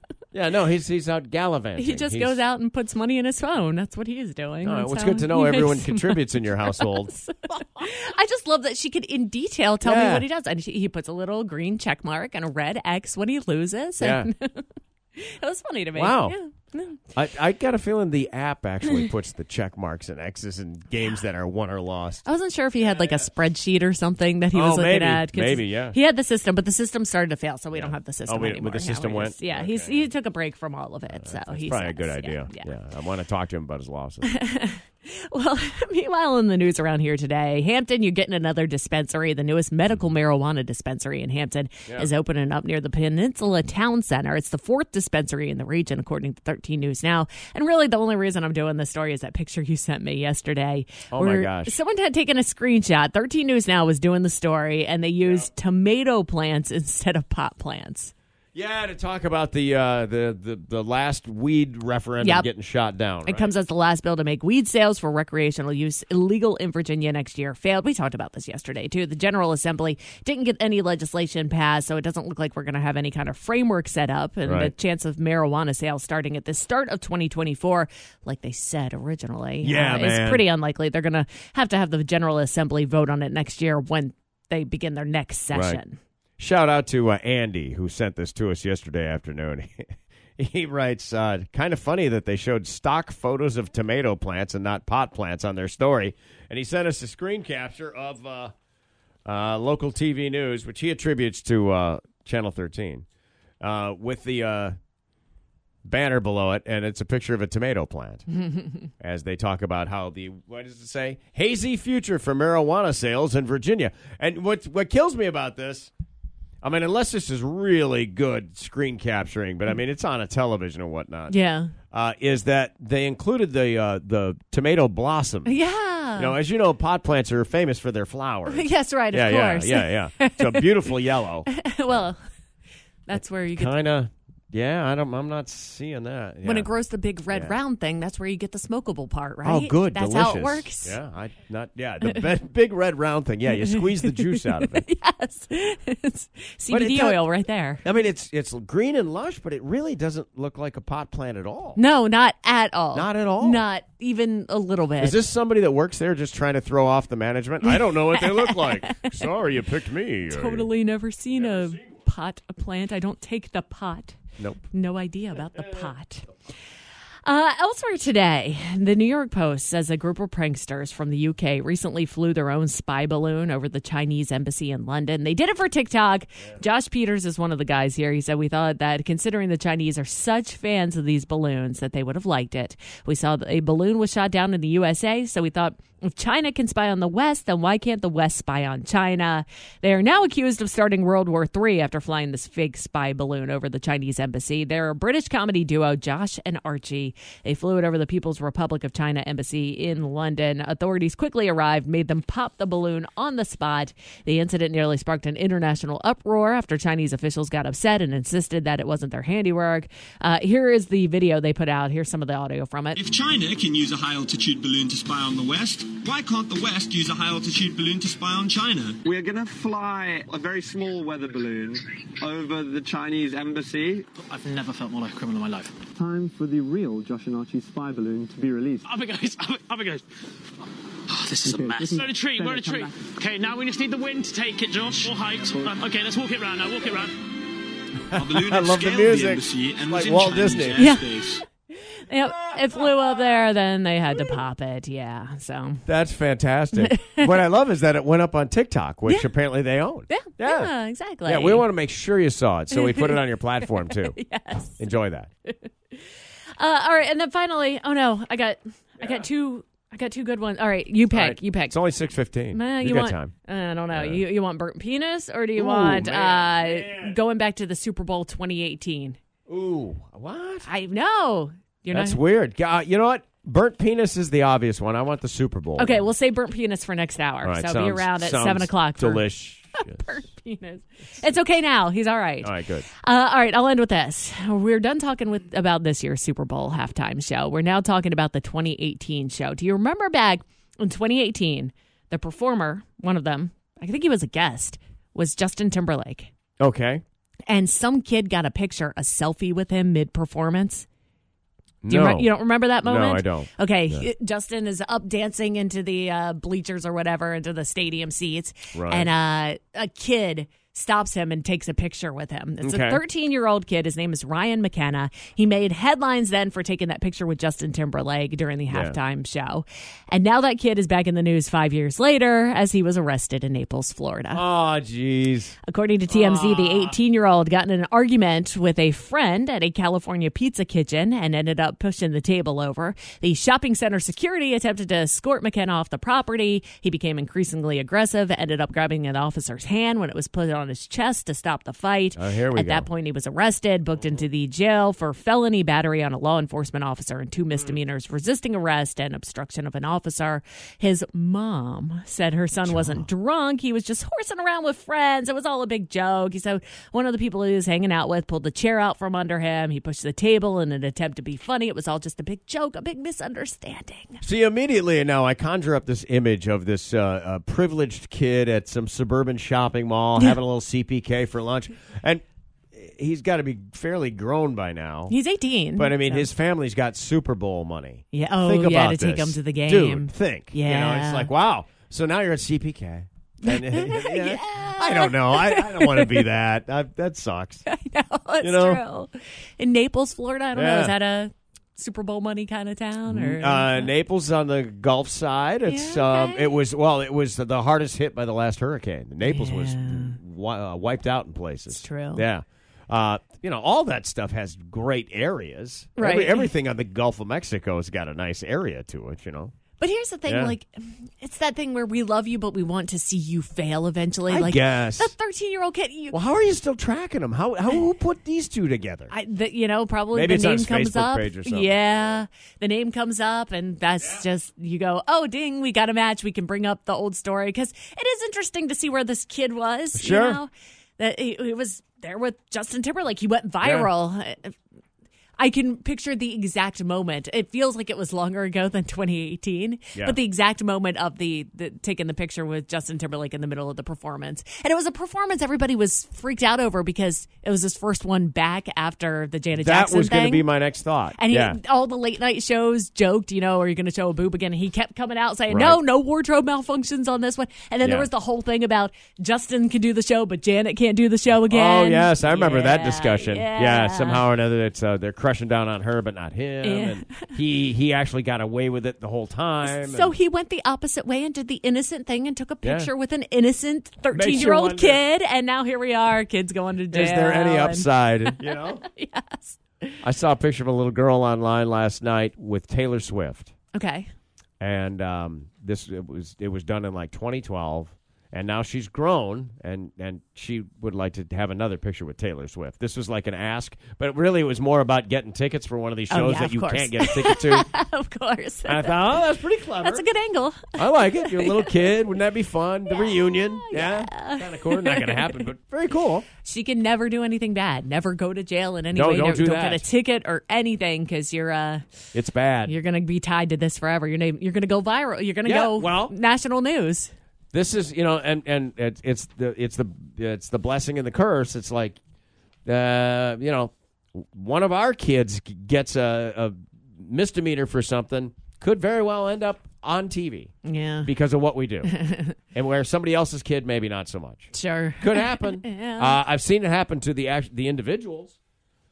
Yeah, no, he's he's out gallivanting. he just He's- goes out and puts money in his phone. That's what he's doing. All right, That's well, it's how good to know he makes everyone money. contributes in your household. I just love that she could, in detail, tell me Yeah. what he does. And she, he puts a little green check mark and a red X when he loses. Yeah. And it was funny to me. Wow. Yeah. No. I, I got a feeling the app actually puts the check marks and X's in games that are won or lost. I wasn't sure if he had like a spreadsheet or something that he Oh, was looking maybe. at. 'cause Maybe, yeah. He had the system, but the system started to fail, so we don't have the system Oh, we- anymore. the now. system We're went? Uh, just- yeah, he's, he took a break from all of it, so he's Probably a good idea. Oh, Yeah. I want to talk to him about his losses. Well, meanwhile, in the news around here today, Hampton, you're getting another dispensary. The newest medical marijuana dispensary in Hampton is opening up near the Peninsula Town Center. It's the fourth dispensary in the region, according to 13 News Now. And really, the only reason I'm doing this story is that picture you sent me yesterday. Oh, my where gosh. Someone had taken a screenshot. 13 News Now was doing the story, and they used tomato plants instead of pot plants. yeah, to talk about the uh, the, the the last weed referendum Yep. getting shot down. It right? comes as the last bill to make weed sales for recreational use illegal in Virginia next year. Failed. We talked about this yesterday, too. The General Assembly didn't get any legislation passed, so it doesn't look like we're going to have any kind of framework set up. And the Right. chance of marijuana sales starting at the start of 2024, like they said originally, Yeah, is man. pretty unlikely. They're going to have to have the General Assembly vote on it next year when they begin their next Right. session. Shout out to uh, Andy who sent this to us yesterday afternoon. he writes, uh, kind of funny that they showed stock photos of tomato plants and not pot plants on their story. And he sent us a screen capture of uh, uh, local TV news, which he attributes to uh, Channel 13, uh, with the uh, banner below it, and it's a picture of a tomato plant. as they talk about how the what does it say hazy future for marijuana sales in Virginia. And what what kills me about this, I mean, unless this is really good screen capturing, but I mean, it's on a television or whatnot. Yeah. Uh, is that they included the uh, the tomato blossom? Yeah. You know, as you know, pot plants are famous for their flowers. yes, right, yeah, of yeah, course. yeah, yeah. It's a beautiful yellow, well, that's where you get kind of. Yeah, I don't. I'm not seeing that. When Yeah. it grows the big red Yeah. round thing, that's where you get the smokable part, right? Oh, good. That's delicious. how it works. Yeah, I not. Yeah, the be- big red round thing. Yeah, you squeeze the juice out of it. Yes. It's CBD does- oil right there. I mean, it's it's green and lush, but it really doesn't look like a pot plant at all. No, not at all. Not at all. Not even a little bit. Is this somebody that works there just trying to throw off the management? I don't know what they look like. Sorry, you picked me. totally never seen a pot plant? I don't take the pot. Nope. No idea about the pot. Uh, elsewhere today, the New York Post says a group of pranksters from the UK recently flew their own spy balloon over the Chinese embassy in London. They did it for TikTok. Josh Peters is one of the guys here. He said, We thought that considering the Chinese are such fans of these balloons that they would have liked it. We saw that a balloon was shot down in the USA, so we thought if China can spy on the West, then why can't the West spy on China? They are now accused of starting World War III after flying this fake spy balloon over the Chinese embassy. They're a British comedy duo, Josh and Archie. They flew it over the People's Republic of China embassy in London. Authorities quickly arrived, made them pop the balloon on the spot. The incident nearly sparked an international uproar after Chinese officials got upset and insisted that it wasn't their handiwork. Uh, here is the video they put out. Here's some of the audio from it. If China can use a high altitude balloon to spy on the West, why can't the West use a high altitude balloon to spy on China? We're going to fly a very small weather balloon over the Chinese embassy. I've never felt more like a criminal in my life. Time for the real Josh and Archie spy balloon to be released. Up it goes, up, it- up it goes. Oh, this is a mess. listen, We're in a tree, Bennett, we're in a come tree. back. Okay, now we just need the wind to take it, Josh, or height. Um, okay, let's walk it round now, walk it round. Our balloon I love the scaled music. embassy and Like was in Walt Chinese Disney. Yeah. airspace. Yep, it flew up there, then they had to pop it. Yeah, so That's fantastic. what I love is that it went up on TikTok, which apparently they own. yeah, yeah, Yeah. exactly. Yeah, we want to make sure you saw it, so we put it on your platform too. yes. Enjoy that. Uh, all right, and then finally, oh no, I got, I got two, I got two good ones. All right, you pick, All right. you pick. It's only six fifteen. Uh, you, you got want, time. uh, I don't know. you you want burnt penis or do you Ooh, want man, uh, going back to the Super Bowl 2018? Ooh, what? I know you're That's not. weird. God, you know what? burnt penis is the obvious one. I want the Super Bowl. Okay, we'll say burnt penis for next hour. All right, so sounds- be around at sounds seven o'clock. for Delish. burnt penis. It's okay now. He's all right. All right, good. Uh, all right, I'll end with this. We're done talking with about this year's Super Bowl halftime show. We're now talking about the 2018 show. Do you remember back in 2018, the performer, one of them, I think he was a guest, was Justin Timberlake, Okay. and some kid got a picture, a selfie with him mid-performance. Do you, no. re- you don't remember that No, moment? I don't. Okay, he- Justin is up dancing into the uh, bleachers or whatever, into the stadium seats, Right. and uh, a kid stops him and takes a picture with him. It's a Okay. 13 year old kid. His name is Ryan McKenna. He made headlines then for taking that picture with Justin Timberlake during the halftime show, and now that kid is back in the news five years later as he was arrested in Naples, Florida. Oh, jeez. According to TMZ, the Ah. 18 year old got in an argument with a friend at a California pizza kitchen and ended up pushing the table over. The shopping center security attempted to escort McKenna off the property. He became increasingly aggressive, ended up grabbing an officer's hand when it was put on his chest to stop the fight. Oh, here we At that go. point, he was arrested, booked into the jail for felony battery on a law enforcement officer and two misdemeanors resisting arrest and obstruction of an officer. His mom said her son wasn't drunk. He was just horsing around with friends. It was all a big joke. He said one of the people he was hanging out with pulled the chair out from under him. He pushed the table in an attempt to be funny. It was all just a big joke, a big misunderstanding. See, immediately now I conjure up this image of this uh, uh, privileged kid at some suburban shopping mall having a little CPK for lunch. And he's got to be fairly grown by now. He's 18. But I mean, so- his family's got Super Bowl money. Yeah. Oh, think yeah, about to take this. him to the game. Dude, think. You know, Yeah. it's like, wow. So now you're at CPK. And, yeah, I don't know. I, I don't want to be that. I, that sucks. That's You know? true. In Naples, Florida, I don't know. Yeah. Is that a Super Bowl money kind of town? Or Uh, Naples on the Gulf side. It's Mm-hmm. Yeah, um, okay. it was well, it was the hardest hit by the last hurricane. Naples was Yeah. wi- uh, wiped out in places. It's true. Yeah. Uh, you know, all that stuff has great areas. Right. Every- everything on the Gulf of Mexico has got a nice area to it. You know. but here's the thing: Yeah. like, it's that thing where we love you, but we want to see you fail eventually. I like, guess. the thirteen-year-old kid, you, Well, how are you still tracking them? How, how who put these two together? I, the, you know, probably Maybe the it's on name his comes Facebook up. page or something. Yeah, the name comes up, and that's just you go, oh ding, we got a match. We can bring up the old story because it is interesting to see where this kid was. Sure. you know? that he, he was there with Justin Timberlake. He went viral. I can picture the exact moment. It feels like it was longer ago than 2018, Yeah. but the exact moment of the, the taking the picture with Justin Timberlake in the middle of the performance. And it was a performance everybody was freaked out over because it was his first one back after the Janet that Jackson was thing. going to be my next thought. and he, yeah. all the late night shows joked, you know, are you going to show a boob again? And he kept coming out saying, no, Right. no wardrobe malfunctions on this one. And then there Yeah. was the whole thing about Justin can do the show, but Janet can't do the show Oh again. yes, I remember that Yeah, discussion. Yeah. yeah. somehow or another, it's uh, they're crushing down on her, but not him. Yeah. And he he actually got away with it the whole time. So and- he went the opposite way and did the innocent thing and took a Yeah. picture with an innocent you 13 year old wonder. kid. And now here we are, kids going to jail. is there any and- upside? you know. Yes. I saw a picture of a little girl online last night with Taylor Swift, Okay. and um, this it was it was done in like 2012. And now she's grown, and, and she would like to have another picture with Taylor Swift. This was like an ask, but really it was more about getting tickets for one of these Oh, shows yeah, that of you course. can't get a ticket to. of course. And I thought, oh, that's pretty clever. That's a good angle. I like it. You're a little kid. Wouldn't that be fun? The reunion. Yeah. Kind of cool. Not going to happen, but very cool. She can never do anything bad, never go to jail in any No, way. don't never, do get that. a ticket or anything because you're uh, It's bad. you're going to be tied to this forever. Your name, you're going to go viral. You're going to Yeah, go well- national news. this is, you know, and and it, it's the it's the it's the blessing and the curse. It's like, uh, you know, one of our kids g- gets a, a misdemeanor for something could very well end up on TV Yeah. because of what we do, and where somebody else's kid maybe not so much. sure. Could happen. uh, I've seen it happen to the act- the individuals.